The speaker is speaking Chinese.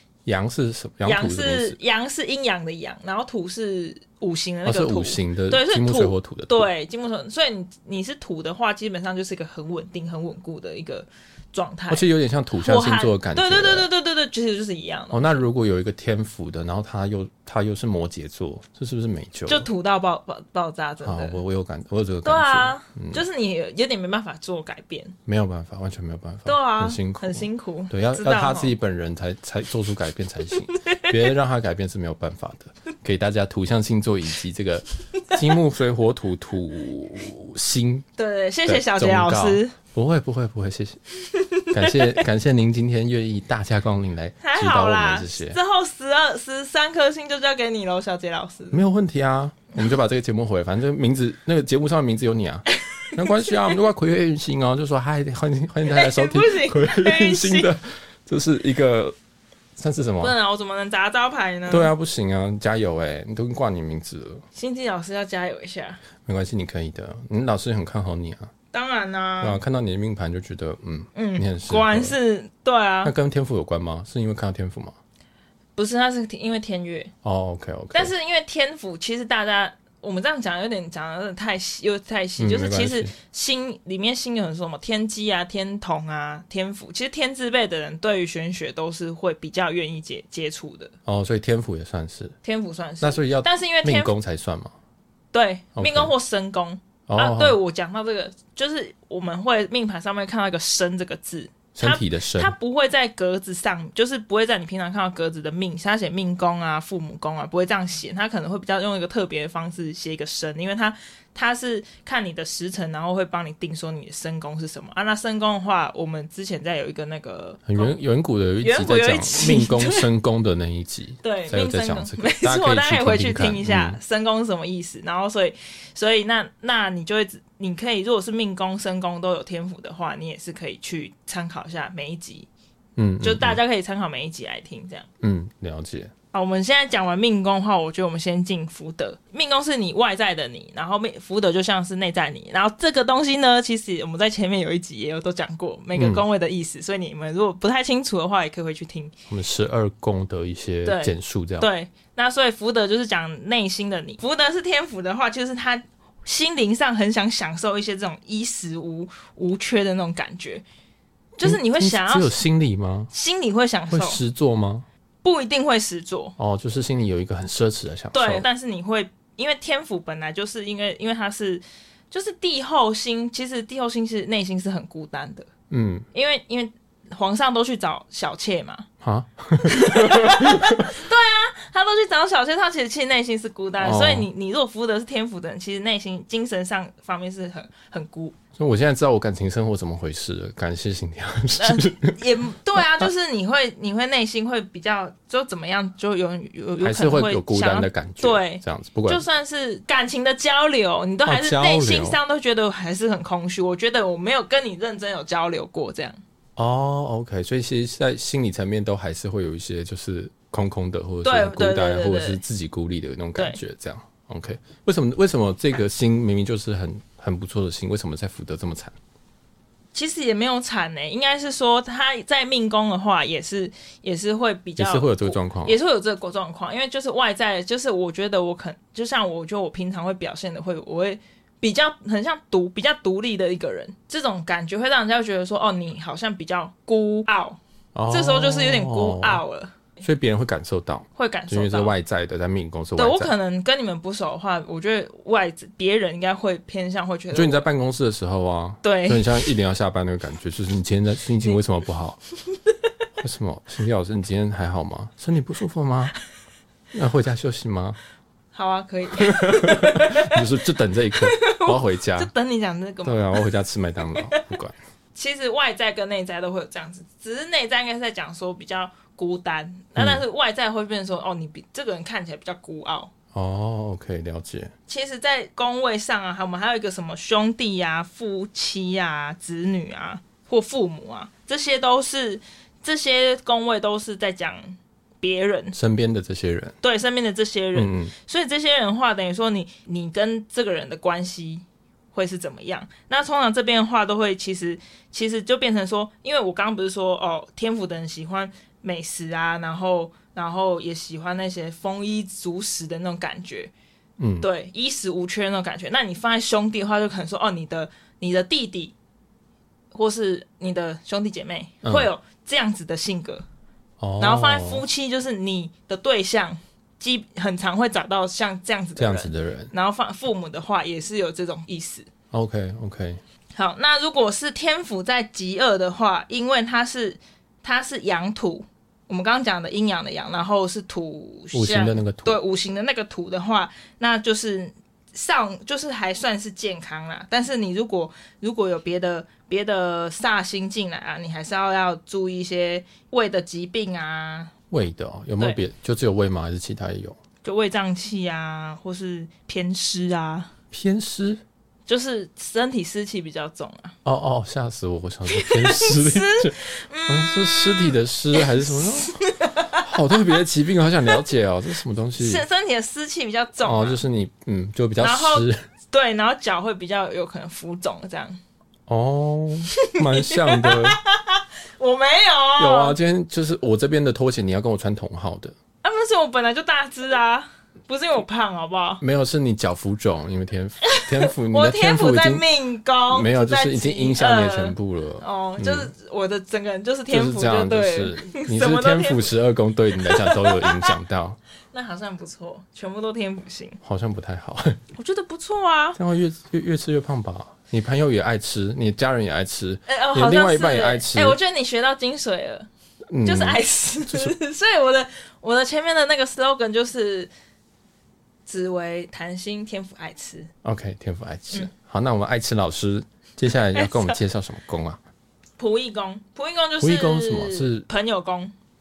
羊是什么？阳土什么意是思？阳是阴阳的阳，然后土是五行的哦，那是个土，五行的对，是金木水火土的土。哦对，金木水，所以你你是土的话，基本上就是一个很稳定、很稳固的一个状态而。且有点哦像土象我星还座的感觉。对对对对。对对对，其实就是一样的，哦，那如果有一个天府的，然后他又他又是摩羯座，这是不是没救了？就土到爆爆爆炸，真好，的。我我有感，嗯我有这个对感觉，啊，就是你有点没办法做改变，没有办法，完全没有办法，对啊，哦很辛苦，很辛苦，对，要知道要他哈自己本人才才做出改变才行， 别让他改变是没有办法的。给大家土象星座以及这个金木水火土土星，对，谢谢谢小杰老师，不会不会不会，谢谢，感谢感谢您今天愿意大驾光临来还指导好我们啦这，些，之后十二、十三颗星就交给你喽，小杰老师。没有问题啊，我们就把这个节目回来，反正名字那个节目上的名字有你啊。没关系啊，我们都怪葵月运星哦，就说嗨，欢迎欢迎大家来收听不行葵月运星葵月的，这是一个算是什么不？然我怎么能砸招牌呢？对，啊，不行啊，加油哎、你都挂你名字了，心机老师要加油一下。没关系，你可以的。你老师也很看好你啊，当然啦、对啊，看到你的命盘就觉得，嗯，你嗯很，适合果然是对啊那，跟天赋有关吗？是因为看到天赋吗？不是他是因为天月，哦，OK OK，但是因为天府，其实大家我们这样讲有点讲的有点太细，又太细，嗯就是没其关实系星里面星有很多什么天机啊、天同啊、天府，其实天字辈的人对于玄学都是会比较愿意接接触的，哦，所以天赋也算是，天府算是那。所以要但是因为命天宫才算嘛。对 OK 命宫或身宫、哦，啊，对我讲到这个，就是我们会命盘上面看到一个“身”这个字，身体的身它，不会在格子上，就是不会在你平常看到格子的命，它写命宫啊、父母宫啊，不会这样写，它可能会比较用一个特别的方式写一个身，因为它它是看你的时辰，然后会帮你定说你的身宫是什么啊。那身宫的话，我们之前在有一个那个很远远古的有一集哦远古有在一讲集命宫对身宫的那一集，对，才有命在身讲宫这，个 没，错，大家也可回以去看嗯听一下。身宫是什么意思。然后，所以，所以那那你就会知，你可以如果是命宫、身宫都有天赋的话，你也是可以去参考一下每一集，嗯，嗯就大嗯家可以参考每一集来听这样。嗯了解。好，我们现在讲完命宫的话，我觉得我们先进福德。命宫是你外在的你，然后命福德就像是内在你。然后这个东西呢，其实我们在前面有一集也有都讲过每个宫位的意思，所以你们如果不太清楚的话，也可以回去听。我们十二宫的一些对简述，这样对，那所以福德就是讲内心的你。福德是天府的话，就是他心灵上很想享受一些这种衣食无无缺的那种感觉，就是你会嗯想只有要心理吗？心里会享会受，实做吗？不一定会实做。哦，就是心里有一个很奢侈的享受。对，但是你会因为天府本来就是因为因为它是就是帝后星，其实帝后星是内心是很孤单的，嗯，因为因为皇上都去找小妾嘛，啊，他都去找小妾，他其实其实内心是孤单的，哦所以你你如果福德是天府的人，其实内心精神上方面是很很孤，所以我现在知道我感情生活怎么回事了。感谢新天呃、也对 啊，就是你会你会内心会比较就怎么样，就有有呃 有可还是能会有孤想单要的感觉。对这样子不管就算是感情的交流，你都还是哦交流内心上都觉得还是很空虚。我觉得我没有跟你认真有交流过，这样哦，OK，所以其实，在心理层面都还是会有一些就是空空的，或者对是很孤对对单，对对或者是自己孤立的那种感觉，这样。OK，为什么为什么这个心明明就是很很不错的心，为什么在福德这么惨？其实也没有惨呢、应该是说他在命宫的话，也是也是会比较也是会有这个状况也是会有这个状况，因为就是外在，就是我觉得我肯，就像我觉得我平常会表现的会，我会比较很像独比较独立的一个人，这种感觉会让人家觉得说，哦，你好像比较孤傲，哦这时候就是有点孤，傲了，所以别人会感受到，会感受哦就到因为是外在的，在命宫是外对我在可能跟你们不熟的话，我觉得外别人应该会偏向会觉的。就得你在办公室的时候啊，对就很像一点要下班那个感觉，就是你今天的心情为什么 不好？为什么？心理老师，你今天还好吗？身体不舒 服吗？那回家休息吗？好啊， 可以，就是就等这 一刻，我要回家就。等你讲这个嘛。对啊，我要回家吃麦当劳，不管。其实外在跟内在都会有这样子，只是内在应该是在讲说比较孤单，嗯那但是外在会变成说哦，你比这个人看起来比较孤傲。哦，OK，了解。其实，在宫位上啊，还有我们还有一个什么兄弟呀、夫妻呀、子女啊或父母啊，这些都是这些宫位都是在讲别人身边的这些人，对身边的这些人。嗯嗯，所以这些人的话，等于说你你跟这个人的关系会是怎么样？那通常这边的话都会，其实其实就变成说，因为我刚刚不是说哦，天府的人喜欢美食啊，然后然后也喜欢那些丰衣足食的那种感觉，嗯对，衣食无缺那种感觉。那你放在兄弟的话，就可能说哦，你的你的弟弟或是你的兄弟姐妹嗯会有这样子的性格，哦，然后放在夫妻，就是你的对象，基很常会找到像这样子的这人。样子的人然后放父母的话，也是有这种意思。 ，OK OK，好，那如果是天府在极恶的话，因为它是它是阳土，我们刚刚讲的阴阳的阳，然后是土五行象的那个图对，五行的那个土的话，那就是上就是还算是健康啦。但是你如果如果有别的别的煞星进来啊，你还是要要注意一些胃的疾病啊，胃的哦，有没有别？就只有胃吗？还是其他也有？就胃胀气啊，或是偏湿啊，偏湿？就是身体湿气比较重啊。哦哦，吓死我！我想说 偏 湿，嗯，是尸体的尸还是什么？好特别的疾病，好想了解哦， 这是什么东西？身身体的湿气比较重、啊哦，就是你，嗯，就比较然后湿。对，然后脚会比较有可能浮肿这样。 哦，蛮像的。我没有，有啊，，今天就是我这边的拖鞋，你要跟我穿同号的。啊，不是我本来就大只啊，不是因为我胖，好不好？没有，是你脚浮肿，因为 天赋天赋，你我的的天赋赋已在经命宫，没有，就在是已经极影响你的恶全。部了。哦，就是我的整个人就是就天是赋这样，就对是了，你是什么都天天赋十二宫，对你来讲都有影响到，那好像不错，全部都天赋型，好像不太好，我觉得不错啊。这样会越越越吃越胖吧？你朋友也爱吃，你家人也爱吃，哎、哦，你好另像外一是半也哎爱吃哎、我觉得你学到精髓了。嗯，就是爱吃， 所以我的我的前面的那个 slogan 就是“只为谈心，天赋爱吃 OK，天赋爱吃。嗯好，那我们爱吃老师接下来要跟我们介绍什么宫 啊？”。仆役宫，仆役宫就是仆役宫是什么是朋友宫，